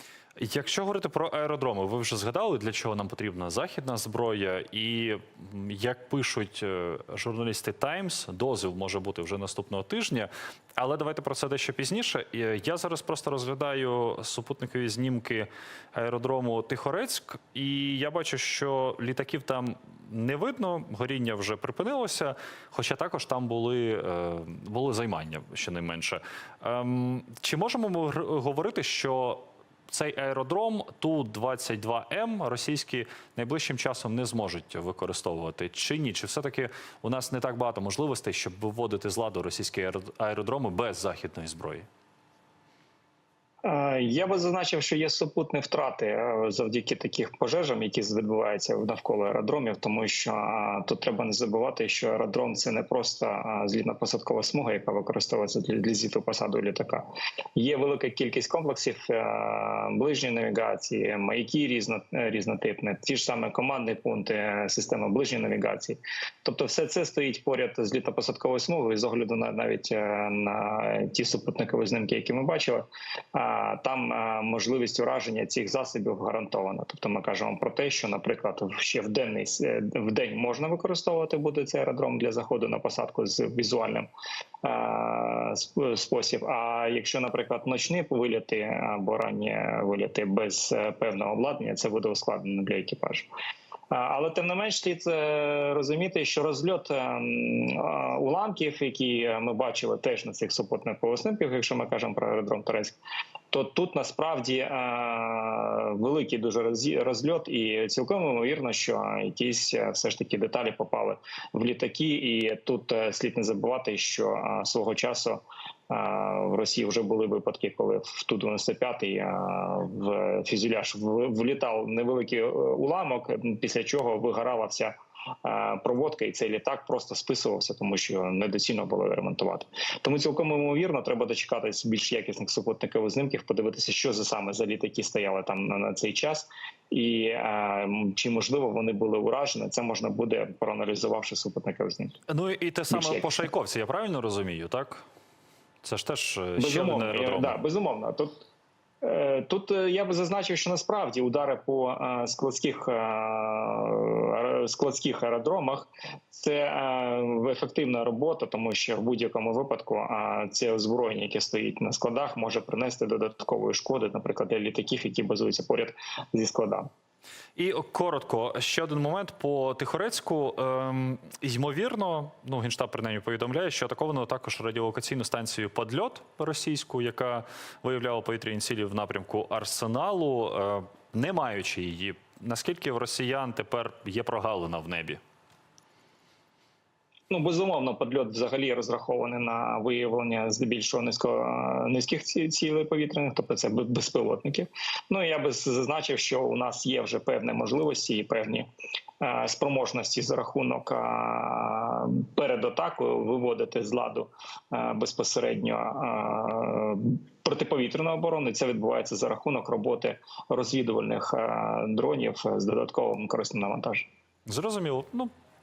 Якщо говорити про аеродроми, ви вже згадали, для чого нам потрібна західна зброя, і як пишуть е, журналісти Times, дозвіл може бути вже наступного тижня. Але давайте про це дещо пізніше. Е, Я зараз просто розглядаю супутникові знімки аеродрому Тихорецьк, і я бачу, що літаків там не видно, горіння вже припинилося. Хоча також там були, е, були займання щонайменше. Ем, Чи можемо ми говорити, що цей аеродром Ту-22М російські найближчим часом не зможуть використовувати чи ні? Чи все-таки у нас не так багато можливостей, щоб виводити з ладу російські аеро- аеродроми без західної зброї? Е, Я би зазначив, що є супутні втрати е, завдяки таких пожежам, які відбуваються навколо аеродромів, тому що е, тут треба не забувати, що аеродром це не просто е, злітно-посадкова смуга, яка використовується для, зліту посаду літака. Є велика кількість комплексів ближньої навігації, маяки різно, різнотипні, ті ж саме командні пункти, система ближньої навігації. Тобто, все це стоїть поряд з літно-посадковою смугою з огляду на навіть на ті супутникові знімки, які ми бачили. Там е, можливість ураження цих засобів гарантована. Тобто, ми кажемо про те, що, наприклад, ще в денний е, в день можна використовувати буде цей аеродром для заходу на посадку з візуальним е, спосіб. А якщо, наприклад, ночні виліти або ранні виліти без е, певного обладнання, це буде ускладнено для екіпажу. Але тим не менш слід е, розуміти, що розльот е, м, а, уламків, які ми бачили теж на цих супутникових снимках, якщо ми кажемо про аеродром Турецьк, то тут насправді е, великий дуже розльот, і цілком ймовірно, що якісь е, все ж таки деталі попали в літаки. І тут е, слід не забувати, що е, свого часу в Росії вже були випадки, коли в ту 95 е, в фюзеляж влітав невеликий уламок, після чого вигорала вся. Е, Проводка і цей літак просто списувався, тому що недоцільно було ремонтувати. Тому цілком ймовірно, треба дочекатись більш якісних супутникових знимків, подивитися, що за саме за літаки стояли там на, на цей час, і е, чи можливо вони були уражені. Це можна буде проаналізувавши супутникові знімки. Ну і те саме по Шайковці, я правильно розумію, так? Це ж теж е, ще один Безумовно, да, безумовно. Тут е, тут я би зазначив, що насправді удари по складських складських аеродромах це е, ефективна робота, тому що в будь-якому випадку це озброєння, яке стоїть на складах, може принести додаткової шкоди, наприклад, для літаків, які базуються поряд зі складами. І коротко, ще один момент по Тихорецьку. Ем, ймовірно, ну генштаб принаймні повідомляє, що атаковано також радіолокаційну станцію Подльот російську, яка виявляла повітряні цілі в напрямку арсеналу, е, не маючи її. Наскільки в росіян тепер є прогалина в небі? Ну, безумовно, подльот взагалі розрахований на виявлення здебільшого низько низьких цілей повітряних, тобто це бе- безпілотників. Ну я би зазначив, що у нас є вже певні можливості і певні е, спроможності за рахунок е, перед атакою виводити з ладу е, безпосередньо е, протиповітряної оборони. Це відбувається за рахунок роботи розвідувальних е, дронів з додатковим корисним навантаженням. Зрозуміло. Ну